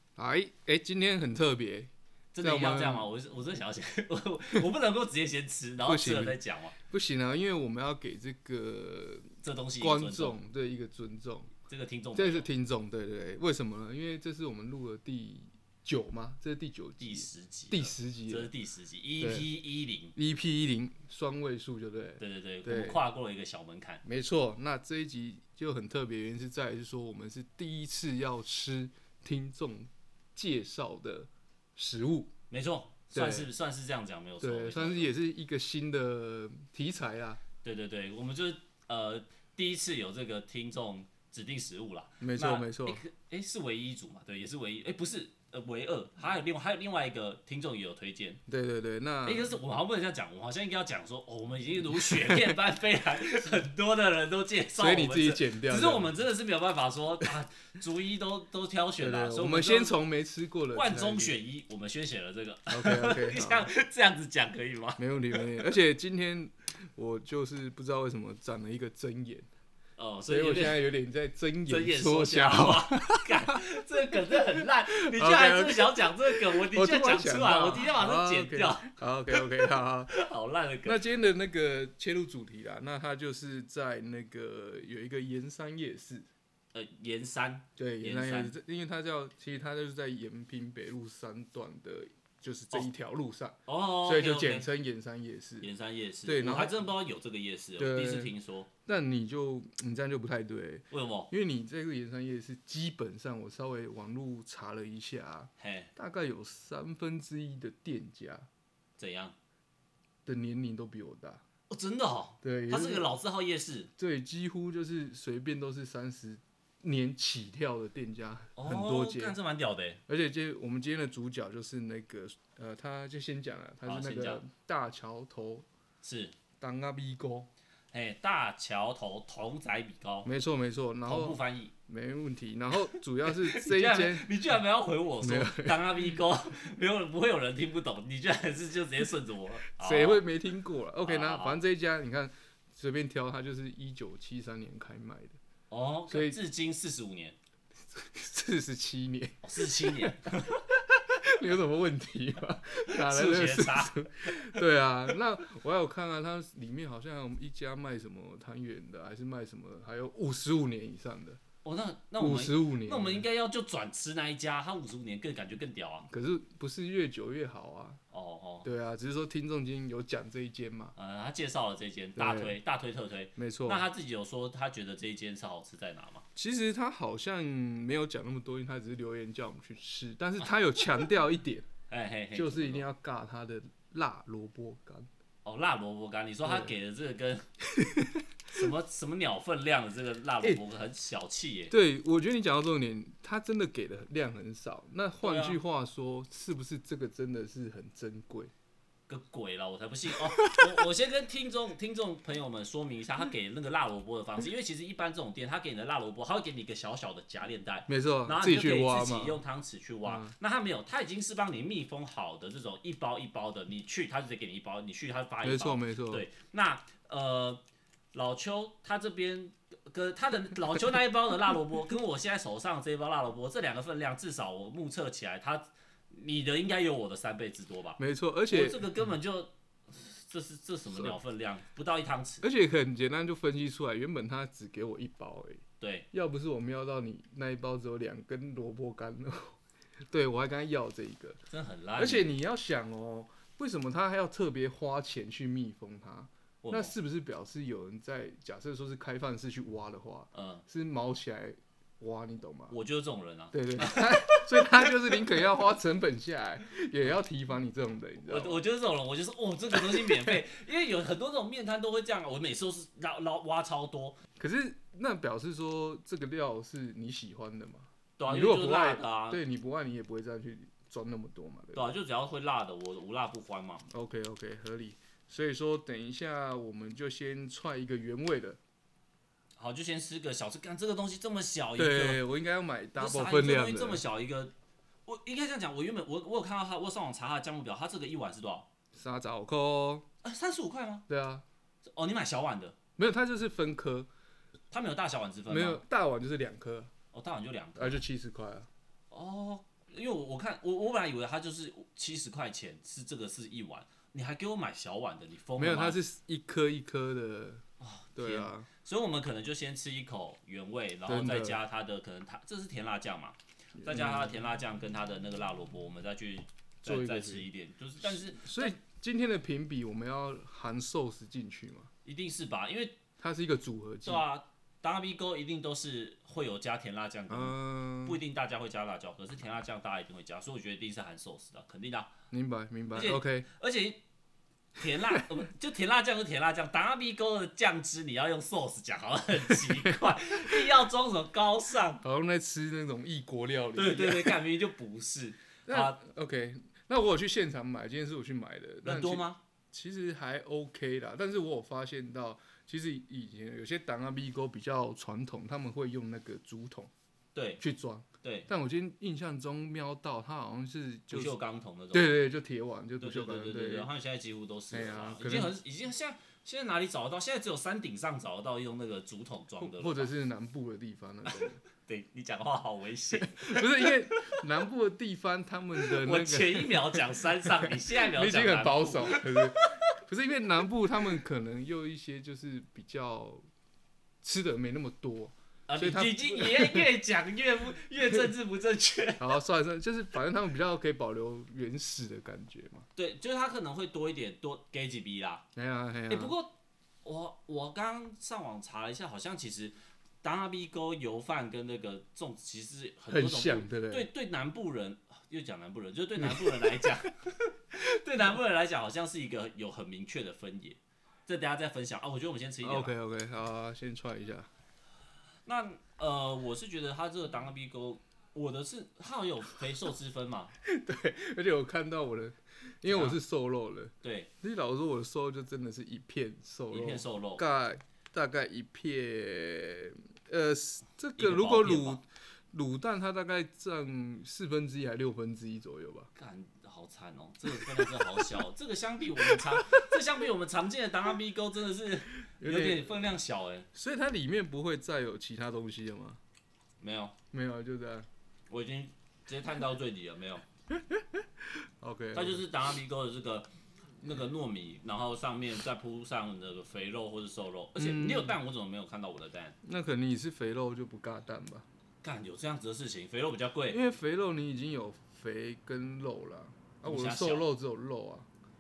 哎哎，今天很特别，真的一定要在我们这样吗？我是我真的想要先， 我我不能够直接先吃，然后不行吃了再讲嘛。不行啊，因为我们要给这个这东西一个观尊重，众的一个尊重，这个听众朋这友，是听众，对对对，为什么呢？因为这是我们录的第九吗？这是第九第集，十集了，第十集这了是第十集，EP 一零， ，EP 一零双位数，对不对？对对对，对我们跨过了一个小门槛，没错，那这一集就很特别，原因是在于是说我们是第一次要吃听众介绍的食物，没错，对算是算是这样讲，没有错，没对，错算是也是一个新的题材啦。对对对，我们就是呃第一次有这个听众指定食物啦，没错那没错诶，可诶，是唯一一组嘛？对，也是唯一，诶，不是呃唯二，还有另外还有另外一个听众也有推荐，对对对，那哎、可是我们好像不能这样讲，我们好像应该要讲说，哦，我们已经如雪片般飞来，很多的人都介绍我所以们这，你自己剪掉，只是我们真的是没有办法说啊，逐一都都挑对选对啦，对所以我们们就先从没吃过的万中选一，我们先选了这 个， ，OK 你 OK，像这样子讲可以吗？没问题没问题。而且今天我就是不知道为什么长了一个针眼，哦，所所以以有我现点在有点在睁睁眼说瞎话。话，干这个梗真的很 烂，你居然还真的想讲这个梗，我 你我居然突然讲出想来，到我今天把它剪掉，好 OK OK，好好。 好烂的梗。那今天的那个切入主题啦，那它就是在那个有一个盐山夜市，呃，盐山，对，盐盐山夜市，这因为它叫，其实它就是在延平北路三段的，就是这一条路上，哦，所以就 OK，OK 简称盐山夜市。盐山夜市，对然我后还真的不知道有这个夜市，我对第一次听说。那你就你这样就不太对，为什么？因为你这个盐山夜市基本上我稍微网络查了一下，嘿，大概有三分之一的店家怎样？的年龄都比我大，哦，真的哦，对，它也是个老字号夜市。对，几乎就是随便都是三十年起跳的店家，哦，很多间。干这蛮屌的耶。而且今我们今天的主角就是那个，呃，他就先讲了，好他是那先个讲大桥头是，当阿逼哥，嘿，大桥头同仔米糕，没错没错，然同步后翻译。没问题，然后主要 是你哦这一居然间，你居然没有回我说当阿咪哥，没有不会有人听不懂，你居然是就直接顺着我。好 谁会没听过了？OK，好那好反正这一家你看随便挑，它就是一九七三年开卖的，哦，所所以以至今四十五年，哦四十七年，四七年， 你有什么问题吗？哪来数的学四差。对啊，那我还有看啊，它里面好像有一家卖什么汤圆的，还是卖什么，还有五十五年以上的， 哦，那那我五们十五年，那我们应该要就转吃那一家，他五十五年更感觉更屌啊。可是不是越久越好啊？哦哦，对啊，只是说听众今天有讲这一间嘛，呃，他介绍了这间大对推大推特推，没错那。他自己有说他觉得这一间是好吃在哪吗？其实他好像没有讲那么多，因为他只是留言叫我们去吃，但是他有强调一点，哎嘿嘿，就是一定要尬他的辣萝卜干。哦辣萝卜干，你说他对给的这个跟什 么什么鸟分量的这个辣萝卜干很小气耶，对，我觉得你讲到重点，他真的给的量很少。那换对啊句话说，是不是这个真的是很珍贵？个鬼了，我才不信哦！我我先跟听众听众朋友们说明一下，他给那个辣萝卜的方式，因为其实一般这种店他给你的辣萝卜，他会给你一个小小的夹链袋。没错然，后嗯自你己就可去以挖自己嘛。嗯用汤匙去挖，那他没有，他已经是帮你密封好的这种一包一包的，你去他就得给你一包，你去他发一包，没错，没错。对，那呃，老邱他这边跟他的老邱那一包的辣萝卜，跟我现在手上这一包辣萝卜，这两个分量至少我目测起来，他你的应该有我的三倍之多吧？没错，而我且啊这个根本就这是这什么鸟分量，不到一汤匙。而且很简单就分析出来，原本他只给我一包而已。对，要不是我瞄到你那一包只有两根萝卜干， 对我还跟他要这一个。真的很烂。而且你要想哦，为什么他还要特别花钱去密封它？我那是不是表示有人在假设说是开放式去挖的话，嗯，是毛起来挖，你懂吗？我就是这种人啊。对 对，对他所以他就是宁可要花成本下来，也要提防你这种人，你知我道吗？我就是这种人，我就是哦，这个东西免 费，因为有很多这种面摊都会这样啊。我每次都是捞捞挖超多，可是那表示说这个料是你喜欢的嘛？对啊，你因如为果就是不爱辣的啊，对你不爱你也不会这样去装那么多嘛，对吧对啊，就只要会辣的，我无辣不欢嘛。 ？OK OK，合理。所以说，等一下我们就先踹一个原味的。哦好，就先吃个小吃。干这个东西这么小一个，对我应该要买我 double 傻眼分这量东西这么的，小一个，我应该这样讲。我原本我我有看到他，我上网查他的价目表，他这个一碗是多少？沙枣扣。哦啊，三十五块吗？对啊，哦，你买小碗的没有，它就是分科。它没有大小碗之分吗？没有大碗就是两颗，哦，大碗就两个。啊就七十块啊。哦，因为我我看我我本来以为它就是七十块钱是这个是一碗，你还给我买小碗的，你疯了吗？没有，它是一颗一颗的。哦对啊，所以我们可能就先吃一口原味，然后真的再加它的可能它这是甜辣酱嘛，再加它的甜辣酱跟它的那个辣萝卜，我们再去做再一个再是吃一点，就是但是所以今天的评比我们要含寿司进去嘛？一定是嗯吧，因为它是一个组合技对。啊，达比沟一定都是会有加甜辣酱跟。嗯，不一定大家会加辣椒，可是甜辣酱大家一定会加，所以我觉得一定是含寿司的，肯定的啊。明白明白而且。 OK，而且甜 辣，呃不就甜辣酱是甜辣酱，达比沟的酱汁你要用 sauce 讲，好像很奇 怪，硬要装什么高尚。好像在吃那种异国料理。对对对，干明明就不是。啊那 OK，那我有去现场买，今天是我去买的。人但其多吗？其实还 OK 啦，但是我有发现到，其实以前有些档阿 B 沟比较传统，他们会用那个竹筒对去装。对，但我今天印象中瞄到，它好像是就不是锈钢桶那种。对对，对就铁碗，就不哦对锈对钢对对对对，然后现在几乎都是哎了呀啦，可已能经很已经现在现在哪里找得到？现在只有山顶上找得到用那个竹筒装的或了吧，或者是南部的地方那 种，对你讲话好危险，不是因为南部的地方他们的 那我个，前一秒讲山上，你现在秒你已讲经很南保部守，可是可是因为南部他们可能又一些就是比较吃的没那么多，啊，所以他你已经越越讲越不越政治不正确。 好，算了算了，就是反正他们比较可以保留原始的感觉嘛。对，就是他可能会多一点，多给几笔啦。哎呀哎呀，哎、不过我我刚上网查了一下，好像其实达拉比沟油饭跟那个粽子其实很多很种不像，对不对对南部人又讲南部人，就是对南部人来 讲，对南部人来讲好像是一个有很明确的分野。这等一下再分享啊，我觉得我们先吃一点吧。 OK OK，好、啊，先踹一下。那呃，我是觉得他这个达拉比沟，我的是他好像有肥瘦之分嘛，而且我看到我的，因为我是瘦肉的，对，其实老实说我的瘦肉就真的是一片瘦一肉，片瘦肉，大概大概一片，呃，这一个个如果薄片卤吧卤蛋它大概占四分之一还六分之一左右吧。干，好惨哦！这个分量真的好小，哦这个相比我们常，这相比我们常见的达拉比沟真的是有点分量小哎。所以它里面不会再有其他东西了吗？没有，没有，就这样。我已经直接探到最底了，没有。 OK，它就是达拉比沟的这个那个糯米，然后上面再铺上那个肥肉或是瘦肉，而且你有蛋，我怎么没有看到我的蛋？那可能你是肥肉就不尬蛋吧。干，有这样子的事情，肥肉比较贵，因为肥肉你已经有肥跟肉了，啊，你我的瞎瘦想肉只有肉啊，